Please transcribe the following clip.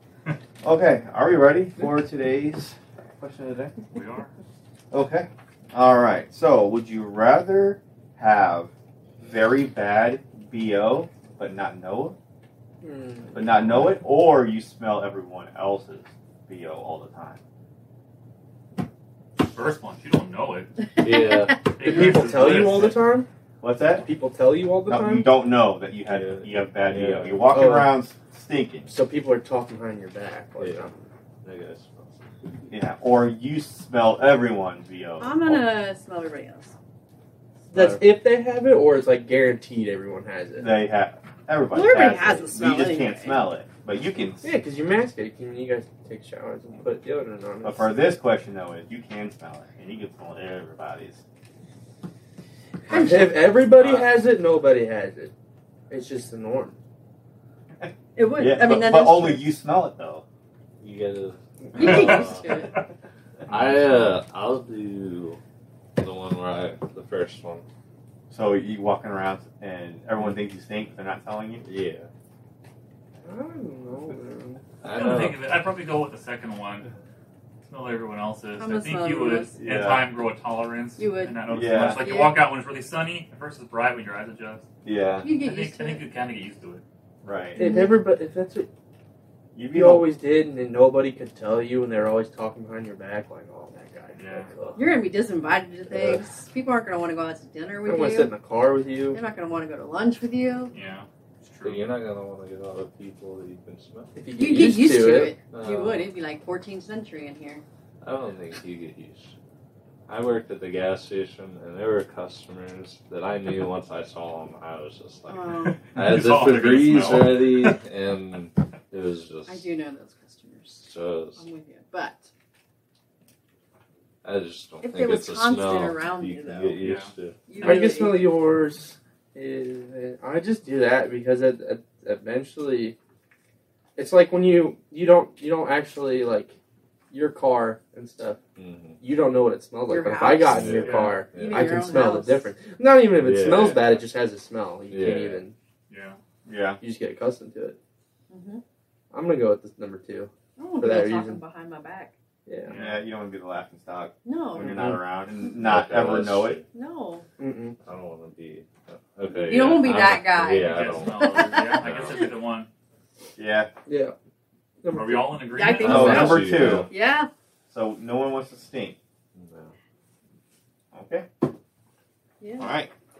chest. Okay, are we ready for today's question of the day? We are. Okay. All right. So, would you rather have very bad BO but not know Mm. it, but not know it, or you smell everyone else's BO all the time? First one, you don't know it. Yeah. It Do people just tell you exists. all the time? What's Do that? people tell you all the No, you time? don't know that you had Yeah. you have bad Yeah. BO. You're walking Oh. around stinking. So people are talking behind your back. all the Yeah. time. I guess. Yeah. Or you smell everyone BO. I'm gonna smell everybody else. That's if they have it, or it's like guaranteed everyone has it. They have everybody. Well, everybody has it. a smell You just can't anyway. smell it, but you can. Yeah, because you mask it. You, you guys take showers and put deodorant on. But for this question though, is you can smell it, and you can smell everybody's. if everybody has it, nobody has it. It's just the norm. It would. Yeah, I but, mean, then but that's only true. you smell it though. You gotta. You get used to it. I uh, I'll do the one where I the first one. So you walking around and everyone thinks you stink, but they're not telling you. Yeah. I don't know. Man. I I don't think know. of it. I'd probably go with the second one. Smell everyone else's. I'm a I think smell you would, everyone's. Yeah. in time, grow a tolerance. You would. And not notice Yeah. so much. Like you Yeah. walk out when it's really sunny, at first it's bright when your eyes adjust. Yeah, You I get think, used I to think it. you kind of get used to it. right. If everybody, if that's what You'd be you always did, and then nobody could tell you, and they're always talking behind your back, like, "Oh, that guy." Yeah. ugh. You're gonna be disinvited to things. People aren't gonna want to go out to dinner I don't with want to sit in you. the car with you. They're not gonna want to go to lunch with you. Yeah. It's But true. you're not gonna want to get all the people that you've been smelling. If you You get used to it. No. You would. It'd be like 14th century in here. I don't think you get used. to it. I worked at the gas station, and there were customers that I knew. Once I saw them, I was just like, Oh, I had You the saw them, they're gonna Febreze smell. ready, and it was just I do know those customers. so. I'm with you, but I just don't If think it was it's a constant smell around you you, can though. get used to. you I can really, smell yours. Is I just do that because it, it eventually, it's like when you you don't you don't actually like your car and stuff. Mhm. You don't know what it smells like. Your but if I got in house. your Yeah. car, Yeah. Even I your can own smell house. the difference. Not even if it Yeah. smells bad; it just has a smell. You can't Yeah. even. Yeah. yeah. You just get accustomed to it. Mhm. I'm gonna go with this number two. I don't want For people that talking reason. behind my back. Yeah. Yeah, you don't want to be the laughing stock when Oh, No, you're not around and not Okay, ever let's know see. it. no. Mm-mm. I don't want to be. uh, Okay. You don't yeah, wanna be I'm- that guy. Yeah, I Yeah, don't. smell everyone. yeah, I guess that'd be the one. Yeah. Yeah. Are Number we two. all in agreement? think Oh, so. number Yeah. two. Yeah, So no one wants to stink. No. Okay. yeah. All right.